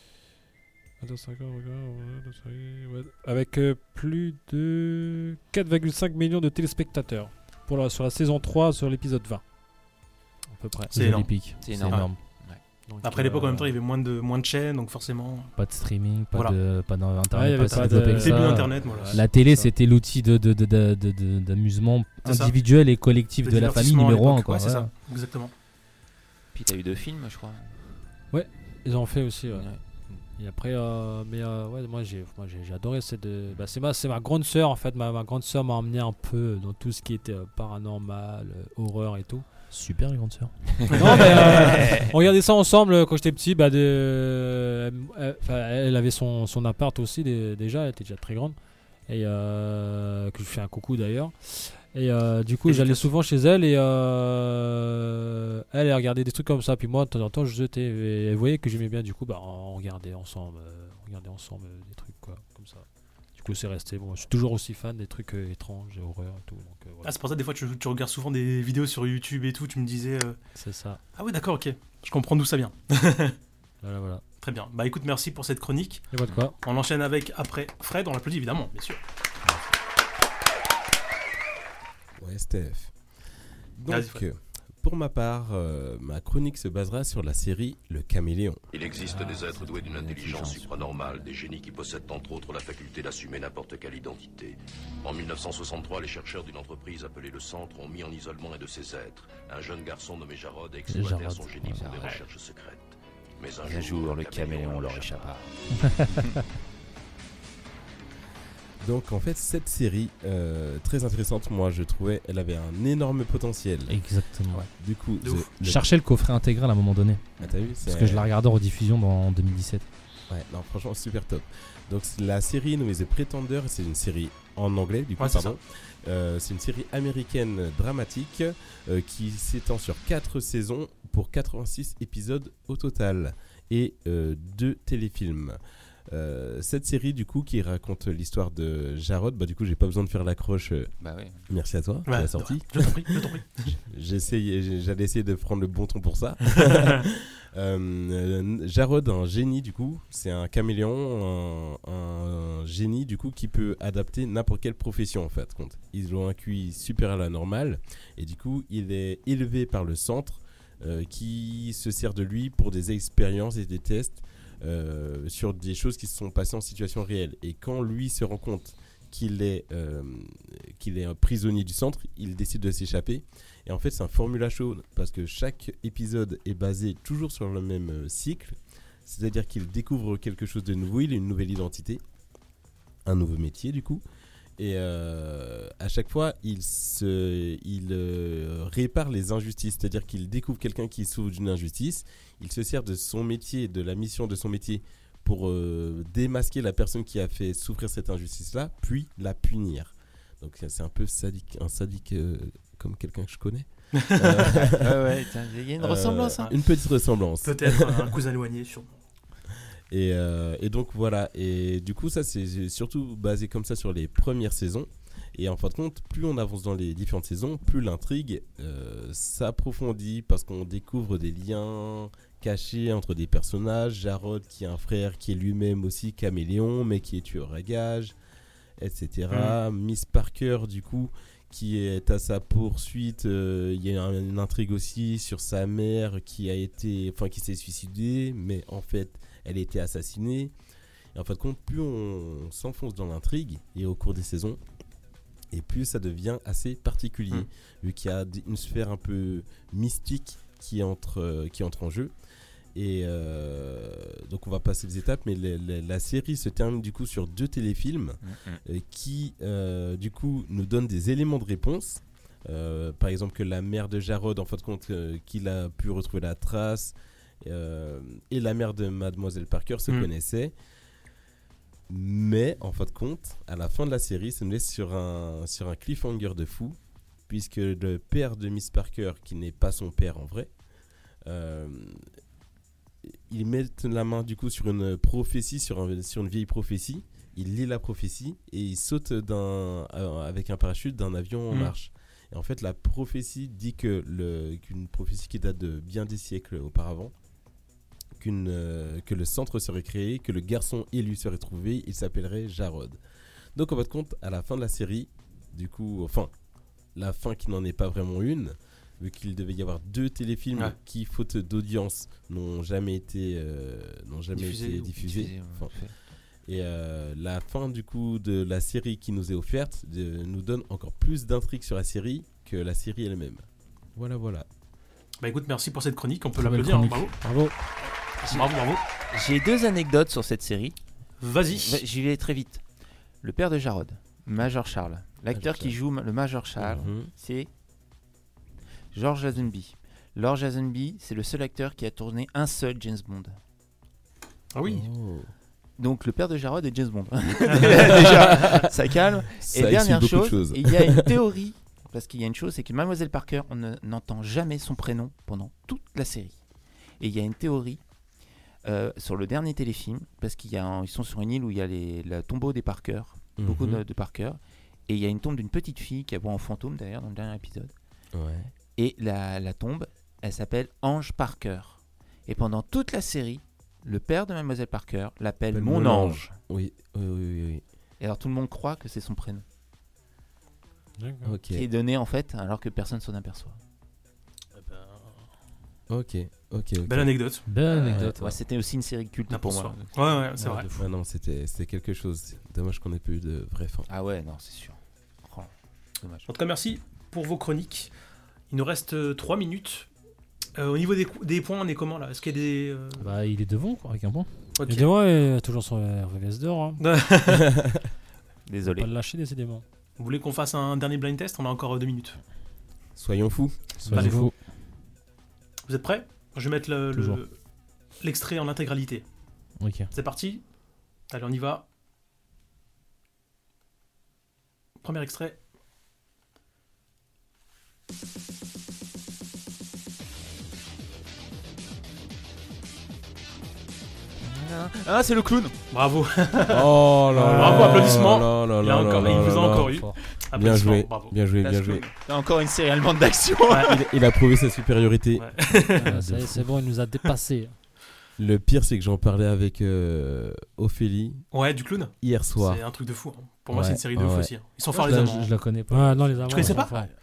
attends, c'est encore, regarde, ouais, la série, ouais. Avec euh, plus de 4,5 millions de téléspectateurs pour la, sur la saison 3, sur l'épisode 20. À peu près. C'est énorme. euh, Olympiques, C'est c'est énorme. énorme. Ouais. Donc, Après l'époque, en même temps, il y avait moins de, moins de chaînes, donc forcément. Pas de streaming, pas Voilà. de pas d'internet, Ouais, il y avait pas, de pas de- développer que Début ça. Internet, voilà. La C'est télé, ça. c'était l'outil de de- de- de- de- de- d'amusement C'est ça. individuel et collectif Le de, la famille divertissement à numéro l'époque, 1 quoi. ouais, c'est ouais. ça, exactement. Puis t'as eu deux films, je crois. Ouais, ils ont fait aussi. ouais. Ouais. Et après, euh, mais euh, ouais, moi j'ai, moi j'ai, j'ai adoré ces deux. Bah, c'est ma, c'est ma grande sœur en fait. Ma, ma grande sœur m'a emmené un peu dans tout ce qui était euh, paranormal, euh, horreur et tout. Super grande sœur. non mais euh, on regardait ça ensemble euh, quand j'étais petit. Bah, de, euh, euh, 'fin, elle avait son, son appart aussi dé- déjà. Elle était déjà très grande. Et euh, que je fais un coucou d'ailleurs. Et euh, du coup, j'allais souvent chez elle et euh, elle, elle regardait des trucs comme ça. Puis moi, de temps en temps, je jetais. Et elle voyait que j'aimais bien. Du coup, bah, on regardait ensemble, euh, on regardait ensemble euh, des trucs quoi, comme ça. Du coup, c'est resté. Bon, je suis toujours aussi fan des trucs euh, étranges et horreurs et tout. Donc, euh, voilà. Ah, c'est pour ça, des fois, tu, tu regardes souvent des vidéos sur YouTube et tout, tu me disais. euh, C'est ça. Ah, oui, d'accord, ok. Je comprends d'où ça vient. Voilà, voilà. Très bien. Bah écoute, merci pour cette chronique. Et voilà de quoi. On enchaîne avec après Fred, on l'applaudit évidemment, bien sûr. Ouais, Steph. Vas-y, Donc, Fred. euh, pour ma part, euh, ma chronique se basera sur la série Le Caméléon. Il existe des êtres doués d'une intelligence supranormale, des génies qui possèdent entre autres la faculté d'assumer n'importe quelle identité. En 1963, les chercheurs d'une entreprise appelée le Centre ont mis en isolement un de ces êtres. Un jeune garçon nommé Jarod a exploité Jarod, son génie pour des Jarod. recherches secrètes. Mais un Un jour, le caméléon leur échappa. Donc, en fait, cette série, euh, très intéressante, moi je trouvais, elle avait un énorme potentiel. Exactement. Du coup, The- Je cherchais le coffret intégral à un moment donné. Ah, t'as vu, Parce c'est- que je la regardais en rediffusion dans- en 2017. Ouais, non, franchement, super top. Donc, c'est la série nommée The Pretender, c'est une série en anglais, du coup, Ouais, c'est pardon. Euh, c'est une série américaine euh, dramatique euh, qui s'étend sur 4 saisons pour 86 épisodes au total et 2 téléfilms. Euh, cette série, du coup, qui raconte l'histoire de Jarod, bah, du coup, j'ai pas besoin de faire l'accroche. euh, Bah ouais. Merci à toi pour Ouais, la sortie. je t'en prie, je t'en prie. J'essayais- J'allais essayer de prendre le bon ton pour ça. Euh, Jarod, un génie du coup, c'est un caméléon, un, un génie du coup qui peut adapter n'importe quelle profession en fait. compte. Ils ont un QI supérieur à la normale et du coup il est élevé par le centre euh, qui se sert de lui pour des expériences et des tests euh, sur des choses qui se sont passées en situation réelle. Et quand lui se rend compte qu'il est, euh, qu'il est un prisonnier du centre, il décide de s'échapper. Et en fait, c'est un formula show parce que chaque épisode est basé toujours sur le même euh, cycle. C'est-à-dire qu'il découvre quelque chose de nouveau, il a une nouvelle identité, un nouveau métier du coup. Et euh, à chaque fois, il, se, il euh, répare les injustices. C'est-à-dire qu'il découvre quelqu'un qui souffre d'une injustice. Il se sert de son métier, de la mission de son métier pour euh, démasquer la personne qui a fait souffrir cette injustice-là, puis la punir. Donc c'est- c'est un peu sadique, un sadique euh, comme quelqu'un que je connais. Euh, Ah ouais, tiens, il y a une ressemblance, hein. Une petite ressemblance. Peut-être hein. un cousin éloigné, sûrement. Et, euh, et donc voilà, et du coup ça c'est surtout basé comme ça sur les premières saisons. Et en fin de compte, plus on avance dans les différentes saisons, plus l'intrigue euh, s'approfondit parce qu'on découvre des liens cachés entre des personnages. Jarod qui a un frère qui est lui-même aussi caméléon mais qui est tueur à gages, etc. Miss Parker du coup qui est à sa poursuite. euh, Il y a un- une intrigue aussi sur sa mère qui a été, enfin qui s'est suicidée, mais en fait elle a été assassinée. Et en fin de compte, plus on s'enfonce dans l'intrigue et au cours des saisons, et plus ça devient assez particulier, vu qu'il y a d- une sphère un peu mystique qui entre, euh, qui entre en jeu. Et euh, donc on va passer les étapes, mais la, la- la série se termine du coup sur deux téléfilms euh, qui euh, du coup nous donnent des éléments de réponse. Euh, par exemple que la mère de Jarod, en fin de compte, euh, qu'il a pu retrouver la trace, euh, et la mère de mademoiselle Parker se Mm. connaissaient. Mais en fin de compte, à la fin de la série, ça nous laisse sur un, sur un cliffhanger de fou, puisque le père de Miss Parker, qui n'est pas son père en vrai, euh, ils mettent la main du coup sur une prophétie, sur, un- sur une vieille prophétie. Il lit la prophétie et il saute d'un, euh, avec un parachute d'un avion en Mm. marche. Et en fait, la prophétie dit que le- qu'une prophétie qui date de bien des siècles auparavant, qu'une, euh, que le centre serait créé, que le garçon élu serait trouvé, il s'appellerait Jarod. Donc en fin de compte, à la fin de la série, du coup, enfin, la fin qui n'en est pas vraiment une, vu qu'il devait y avoir deux téléfilms Ouais. qui, faute d'audience, n'ont jamais été, euh, n'ont jamais Diffusés été ou diffusés. diffusés, ouais, Enfin, c'est- et euh, la fin du coup de la série qui nous est offerte de- nous donne encore plus d'intrigues sur la série que la série elle-même. Voilà, voilà. Bah écoute, merci pour cette chronique, on peut Très belle l'applaudir, hein, bravo. chronique. Bravo, bravo. J'ai deux anecdotes sur cette série. Vas-y. Va- J'y vais très vite. Le père de Jarod, Major Charles. L'acteur Major Mhm. qui joue le Major Charles, c'est George Lazenby. George Lazenby, c'est le seul acteur qui a tourné un seul James Bond. Oh. Ah oui. Donc le père de Jarod est James Bond. Déjà, ça calme. Ça Et explique dernière beaucoup de chose, choses. il y a une théorie, parce qu'il y a une chose, c'est que Mademoiselle Parker, on ne- n'entend jamais son prénom pendant toute la série. Et il y a une théorie euh, sur le dernier téléfilm, parce qu'ils sont sur une île où il y a les, le tombeau des Parker, beaucoup Mhm. de, de Parker, et il y a une tombe d'une petite fille qui voit en fantôme d'ailleurs dans le dernier épisode. Ouais. Et la, la tombe, elle s'appelle Ange Parker. Et pendant toute la série, le père de Mademoiselle Parker l'appelle mon, ange. Oui, oui, oui, oui. Et alors tout le monde croit que c'est son prénom. D'accord. Ok. Qui est donné en fait alors que personne s'en aperçoit. Ok, ok. ok. Belle anecdote. Ah, Belle anecdote. Ouais, C'était aussi une série culte pour N'importe moi. quoi. Ouais, ouais, c'est vrai. de fou. Ah non, c'était c'était quelque chose. Dommage qu'on ait pas eu de vraie fin. Ah ouais, non, c'est sûr. Oh, dommage. En tout cas, merci pour vos chroniques. Il nous reste 3 minutes. Euh, au niveau des, cou- des points, on est comment là Est-ce qu'il y a des. euh, Bah, il est devant, quoi, avec un point. ok. Évidemment, il a toujours son RVS d'or. Hein. Désolé. Pas le lâcher décidément. Vous voulez qu'on fasse un dernier blind test On a encore 2 minutes. Soyons fous. Soyons Allez. fous. Vous êtes prêts Je vais mettre le- Toujours. le- l'extrait en intégralité. Ok. C'est parti Allez, on y va. Premier Ah extrait. Ah, c'est le clown Bravo Oh là là. Bravo, applaudissements là là Il, a là encore- là il là vous a là. encore eu. Fort. Bien Applaudissements, joué, bravo. bien joué, Là, bien je joué. peux- Encore une série allemande d'action. Il, il a prouvé sa supériorité. Ah, ça y est, c'est bon, il nous a dépassé. Le pire, c'est que j'en parlais avec euh, Ophélie Ouais, du clown hier soir. C'est un truc de fou. hein. Pour moi, Ouais, c'est une série de ouais, ouf ouais. aussi. hein. Ils sont forts, Je les la- Allemands. je la connais pas. Ouais, Ah, non, les Allemands, Tu connaissais ils pas sont forts.